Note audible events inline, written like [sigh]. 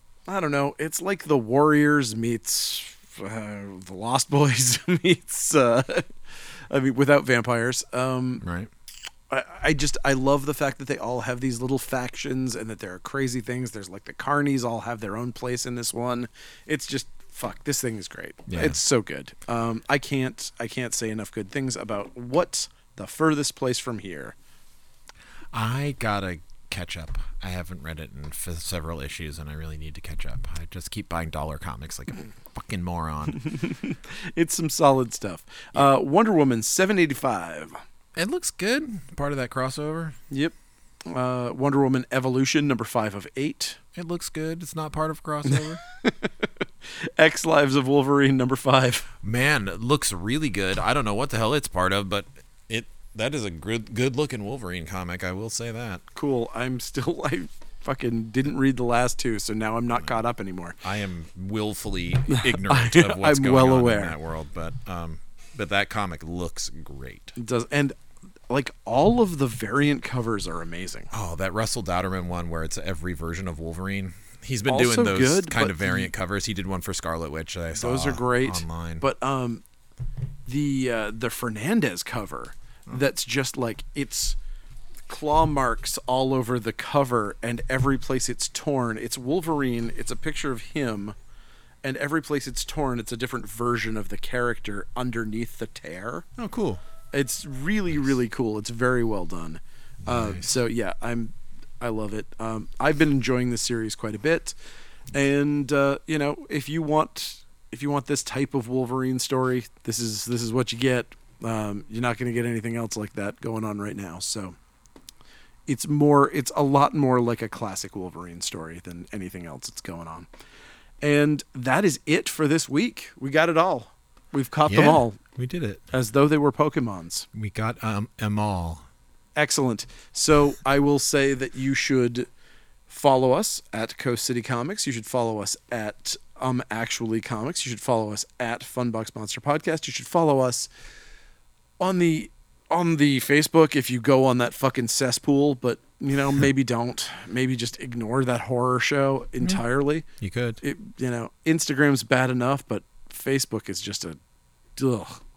I don't know. It's like the Warriors meets uh, the Lost Boys [laughs] meets. Uh, [laughs] I mean, without vampires. Um, Right. I, I just I love the fact that they all have these little factions and that there are crazy things. There's like the carnies all have their own place in this one. It's just fuck. This thing is great. Yeah. It's so good. Um, I can't I can't say enough good things about what the furthest place from here. I gotta catch up. I haven't read it in f- several issues, and I really need to catch up. I just keep buying dollar comics like a [laughs] fucking moron. It's some solid stuff. Uh, Wonder Woman 785. it looks good. Part of that crossover. Yep. Uh, Wonder Woman Evolution number 5 of 8. It looks good. It's not part of [laughs] crossover. X Lives of Wolverine number 5. Man, it looks really good. I don't know what the hell it's part of, but it that is a good good looking Wolverine comic. I will say that. [laughs] Cool. I'm still [laughs] I fucking didn't read the last two, so now I'm not caught up anymore. I am [laughs] willfully ignorant of what's I'm going well on aware. in that world, but um, but that comic looks great. It does and like all of the variant covers are amazing. Oh, that Russell Dodderman one where it's every version of Wolverine. He's been Also doing those good, kind but of variant covers. He did one for Scarlet Witch that I saw. Those are great. online. But um the uh, the Fernandez cover that's just like it's claw marks all over the cover and every place it's torn it's Wolverine it's a picture of him and every place it's torn it's a different version of the character underneath the tear oh, cool. it's really really cool it's very well done uh, so yeah i'm i love it um, i've been enjoying this series quite a bit and uh, you know if you want if you want this type of wolverine story this is this is what you get um, you're not going to get anything else like that going on right now so it's more it's a lot more like a classic wolverine story than anything else that's going on and that is it for this week we got it all we've caught them all We did it. as though they were pokemons We got um them all. Excellent. So I will say that you should follow us at Coast City Comics. You should follow us at Um Actually Comics. You should follow us at Funbox Monster Podcast. You should follow us on the on the Facebook if you go on that fucking cesspool, but you know, maybe don't. Maybe just ignore that horror show entirely. You could. It, you know, Instagram's bad enough, but Facebook is just a ugh.